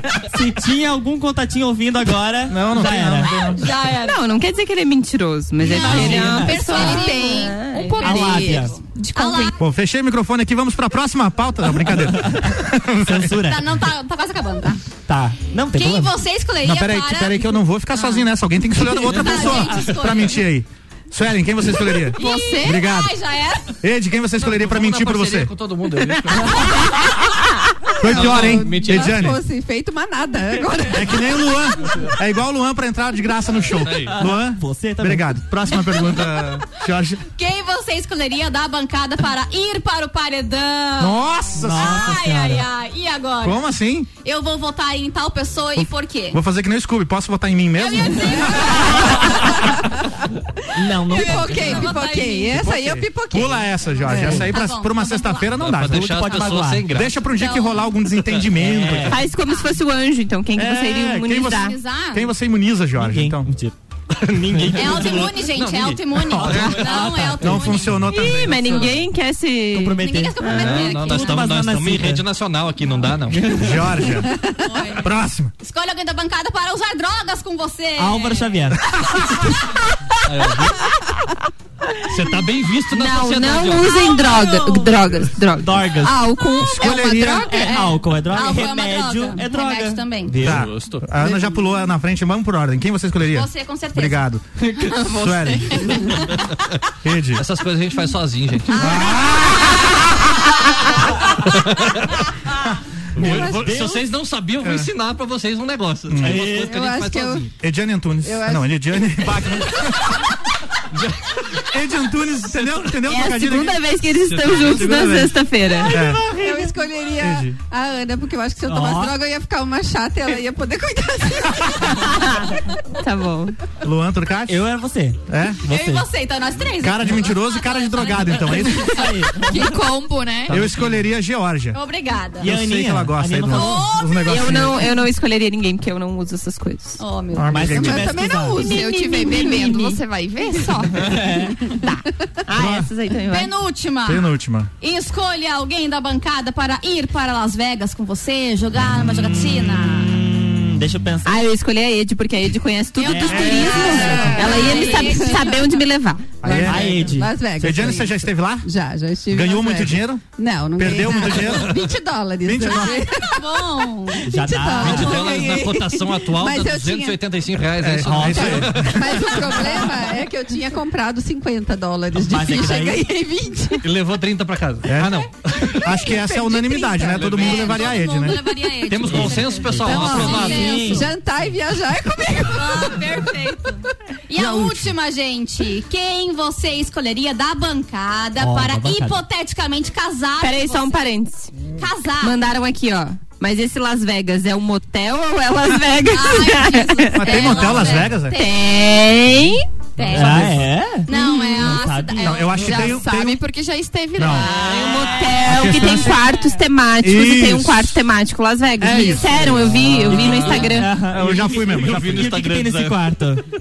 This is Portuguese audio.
Se tinha algum contatinho ouvindo agora. Não, não já tem, era. não, tem, não. já era. Não, não quer dizer que ele é mentiroso, mas é que ele é uma pessoa. Ele Tem um poder A lábia. de convencer. Bom, fechei o microfone aqui, vamos pra próxima pauta. Não, brincadeira. Censura. Tá, não, tá, tá quase acabando, tá? Tá. Não, tem Quem problema. você escolheria Não, peraí, para... peraí que eu não vou ficar sozinho nessa. Alguém tem que escolher outra Tá, gente, pessoa escolha. pra mentir aí. Suelen, quem você escolheria? Você? Obrigado. Ai, já era. Ed, quem você escolheria pra Vamos mentir na pra parceria você? Com todo mundo. é né? eu escolho. Foi pior, hein? Mentir. Se Ediane. fosse feito uma nada agora. É que nem o Luan. É igual o Luan pra entrar de graça no show. Aí. Luan? Você também. Obrigado. Próxima pergunta, Jorge. Quem você escolheria da bancada para ir para o paredão? Nossa! senhora. ai, ai, ai. E agora? Como assim? Eu vou votar em tal pessoa e por quê? Vou fazer que nem o Scooby. Posso votar em mim Eu mesmo? ia dizer, Não, um não. É. Pipoquei, Não, tá aí. pipoquei. Essa aí eu pipoquei. Pula essa, Jorge. Essa aí pra, Tá bom, pra uma então vamos sexta-feira não dá. Pra Jorge. deixar as pode pessoas magoar. sem graça. Deixa pra um dia que Então- rolar algum desentendimento. É. Faz Ah, como se fosse o anjo, então. Quem que É, você iria quem imunizar? você, imunizar? quem você imuniza, Jorge? Ninguém. Então, Mentira. Ninguém é autoimune, gente. É autoimune. tá Não, é autoimune. não funcionou também. Ih, mas ninguém quer se. É. Ninguém quer Comprometer. se comprometer Não, aqui. não, nós estamos nós Mas não estamos em nascida. rede nacional aqui, não dá, não. Jorge. Oi. Próxima. Escolha alguém da bancada para usar drogas com você. Álvaro Xavier. Você tá bem visto na Não, sociedade. não ó. usem droga, drogas, drogas. Dorgas. Álcool é uma Escolheria- droga? É álcool, é droga. Álcool é uma Remédio droga. é droga. Remédio também. Viu? Tá. Justo. A Ana já pulou na frente. Vamos por ordem. Quem você escolheria? Você, com certeza. Obrigado. Suelen. Ed. Essas coisas a gente faz sozinho, gente. Eu vou- se vocês não sabiam, eu É. vou ensinar pra vocês um negócio. Tem umas coisas que a Eu gente acho faz que eu- sozinho. Hum. Ediane Antunes. Eu Ah, acho- não, Ediane Wagner. Ed Antunes, entendeu? Entendeu? É a trocadilho aqui? segunda vez que eles tá estão juntos segunda na vez. sexta-feira. É. Eu escolheria Entendi. a Ana, porque eu acho que se eu Ó. tomasse droga eu ia ficar uma chata e ela ia poder cuidar de mim. Tá bom. Luan Turcati? Eu era você. É? Eu Você. e você, então nós três. Cara de mentiroso e cara de drogado, então, é isso? Isso aí. Que combo, né? Eu escolheria a Georgia. Obrigada. E Eu a sei que Aninha? ela gosta aí Aninha dos, não falou. dos negocinhos. Eu não, eu não escolheria ninguém, porque eu não uso essas coisas. Oh, meu Ah, Mas mas se é que- Mas tivesse eu também não usado. uso. Se eu estiver bebendo, você vai ver só. Ah, essas aí também vai. Penúltima. Penúltima. Escolha alguém da bancada para ir para Las Vegas com você, jogar numa jogatina. deixa eu pensar. Ah, eu escolhi a Ed, porque a Ed conhece tudo dos É. turismos. Ela ia me sab- Ed. saber onde me levar. Ah, Aí é- Las Vegas. Las Vegas. Seu Jânio, sim. você já esteve lá? Já, já estive. em Ganhou Las muito Vegas. dinheiro? Não, não Perdeu ganhei muito nada. dinheiro? 20 dólares. 20 eu dólares. ganhei. Tá bom. Já dá. 20 eu dólares na ganhei. cotação atual tá Mas dá eu tinha- 285 reais. É, isso É isso aí. aí. Mas o problema é que eu tinha comprado 50 dólares de Mas é que ficha e daí- ganhei 20. E levou 30 pra casa. Ah, não. É. Acho que essa é a unanimidade, né? Todo mundo levaria a Ed, né? Temos consenso, pessoal? Então, ó, Aprovado. sim. jantar e viajar é comigo. perfeito. E, Hum. a, última, gente. Quem você escolheria da bancada Ó, para da bancada. hipoteticamente casar? Peraí, com só um você? parêntese. Casar. Mandaram aqui, ó. Mas esse Las Vegas é um motel ou é Ah, Las Vegas? Mas tem motel Las Vegas, né? Tem. Tem. Ah, é? Não, é a Sabe? Não, eu acho que já tem, sabe tem porque já esteve Não. lá. É, Tem um motel A que questão tem é se- quartos temáticos e tem um Isso. quarto temático Las Vegas. É Me isso. disseram, eu vi, eu vi no é. Instagram. Eu já fui mesmo, já fui no E o que que, Instagram, tem nesse Zé. quarto?